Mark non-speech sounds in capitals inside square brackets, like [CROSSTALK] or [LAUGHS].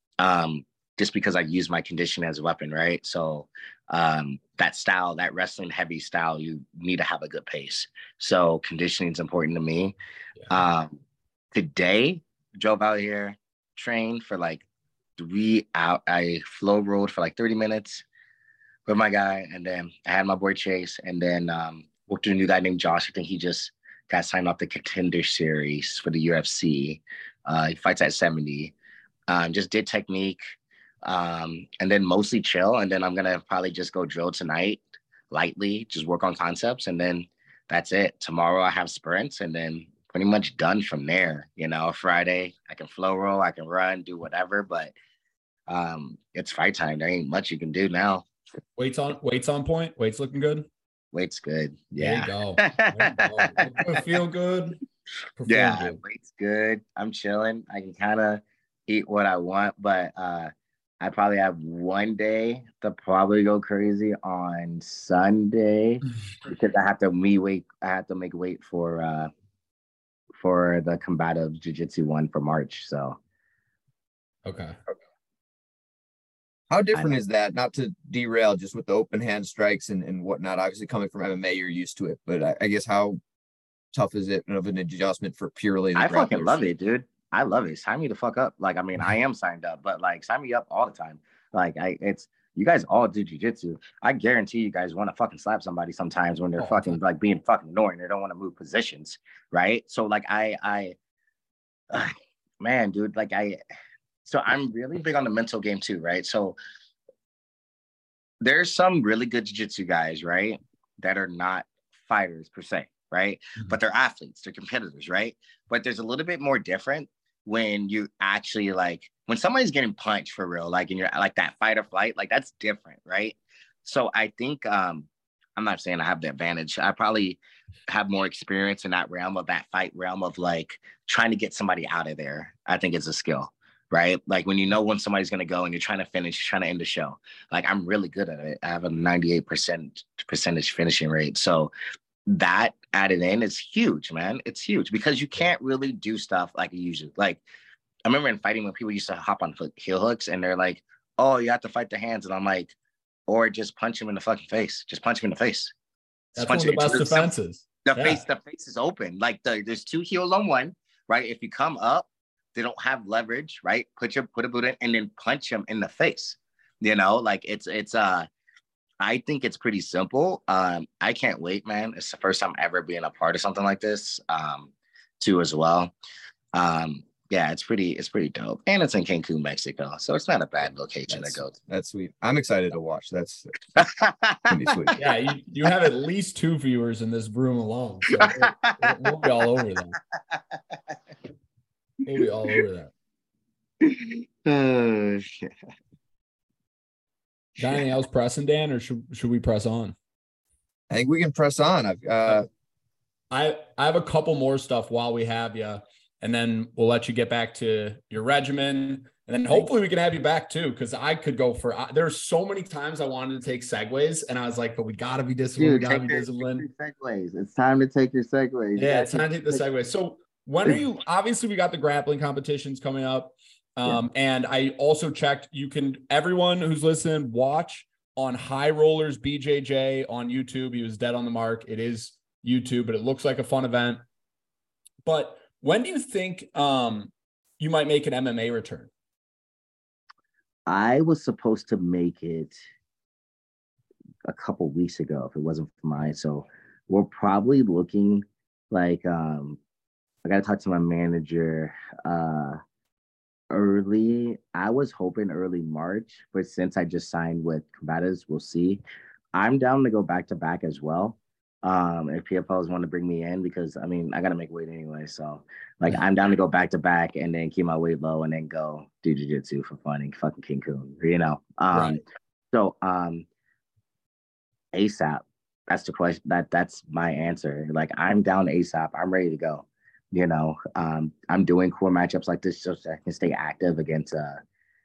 Um, just because I use my condition as a weapon, right? So um, that style, that wrestling heavy style, you need to have a good pace. So conditioning is important to me. Yeah. Um, today, drove out here, trained for like three out. I flow rolled for like 30 minutes with my guy, and then I had my boy Chase, and then um, worked with a new guy named Josh. I think he just got signed off the contender series for the UFC. Uh, he fights at 70. Um, just did technique, um, and then mostly chill. And then I'm gonna probably just go drill tonight, lightly, just work on concepts, and then that's it. Tomorrow I have sprints, and then pretty much done from there. You know, Friday I can flow roll, I can run, do whatever, but um, it's fight time. There ain't much you can do now. Weights on weights on point. Weights looking good. Weight's good. Yeah. [LAUGHS] There you go. There you go. Feel good. Perform yeah, good. weight's good. I'm chilling. I can kind of eat what I want, but uh I probably have one day to probably go crazy on Sunday [LAUGHS] because I have to me wait. I have to make wait for uh for the combative jiu-jitsu one for March. So okay. How different is that? Not to derail, just with the open hand strikes and, and whatnot. Obviously, coming from MMA, you're used to it, but I, I guess how tough is it of an adjustment for purely? I fucking love it, dude. I love it. Sign me the fuck up. Like, I mean, I am signed up, but like, sign me up all the time. Like, I it's you guys all do jujitsu. I guarantee you guys want to fucking slap somebody sometimes when they're oh, fucking like being fucking annoying. They don't want to move positions, right? So like, I I, uh, man, dude, like I so I'm really big on the mental game too, right? So there's some really good jiu-jitsu guys, right? That are not fighters per se, right? Mm-hmm. But they're athletes, they're competitors, right? But there's a little bit more different when you actually like when somebody's getting punched for real, like in your like that fight or flight, like that's different, right? So I think um I'm not saying I have the advantage. I probably have more experience in that realm of that fight realm of like trying to get somebody out of there. I think it's a skill right? Like when you know when somebody's gonna go and you're trying to finish, trying to end the show. Like I'm really good at it. I have a 98% percentage finishing rate. So that added in is huge, man. It's huge because you can't really do stuff like you usually like. I remember in fighting when people used to hop on heel hooks and they're like, "Oh, you have to fight the hands," and I'm like, "Or just punch him in the fucking face. Just punch him in the face." That's one of the best defenses. The yeah. face, the face is open. Like the, there's two heels on one, right? If you come up, they don't have leverage, right? Put your put a boot in and then punch them in the face. You know, like it's it's uh I think it's pretty simple. Um, I can't wait, man. It's the first time ever being a part of something like this, um, too, as well. Um, yeah, it's pretty, it's pretty dope. And it's in Cancun, Mexico. So it's not a bad location that's, to go to. That's sweet. I'm excited to watch. That's pretty [LAUGHS] sweet. Yeah, you, you have at least two viewers in this room alone. So we'll, we'll be all over that. We'll be all over that. [LAUGHS] Oh shit. Got anything else pressing, Dan, or should should we press on? I think we can press on. I've uh I I have a couple more stuff while we have you, and then we'll let you get back to your regimen, and then hopefully we can have you back too, because I could go for. I, there's so many times I wanted to take segues, and I was like, but we got to be disciplined. Dude, we got to be disciplined. Segues. It's time to take your segues. Yeah, it's time to take the segues. So when are you? Obviously, we got the grappling competitions coming up. Um, yeah. And I also checked. You can everyone who's listening watch on High Rollers BJJ on YouTube. He was dead on the mark. It is YouTube, but it looks like a fun event. But when do you think um, you might make an MMA return? I was supposed to make it a couple weeks ago if it wasn't for mine. So we're probably looking like um I got to talk to my manager uh, early. I was hoping early March, but since I just signed with Combatives, we'll see. I'm down to go back to back as well. Um, if PFLs want to bring me in, because I mean, I got to make weight anyway. So, like, I'm down to go back to back and then keep my weight low and then go do jujitsu for fun and fucking Cancun, you know? Um, right. So, um, ASAP, that's the question. That that's my answer. Like, I'm down ASAP. I'm ready to go. You know, um, I'm doing core matchups like this so I can stay active against a,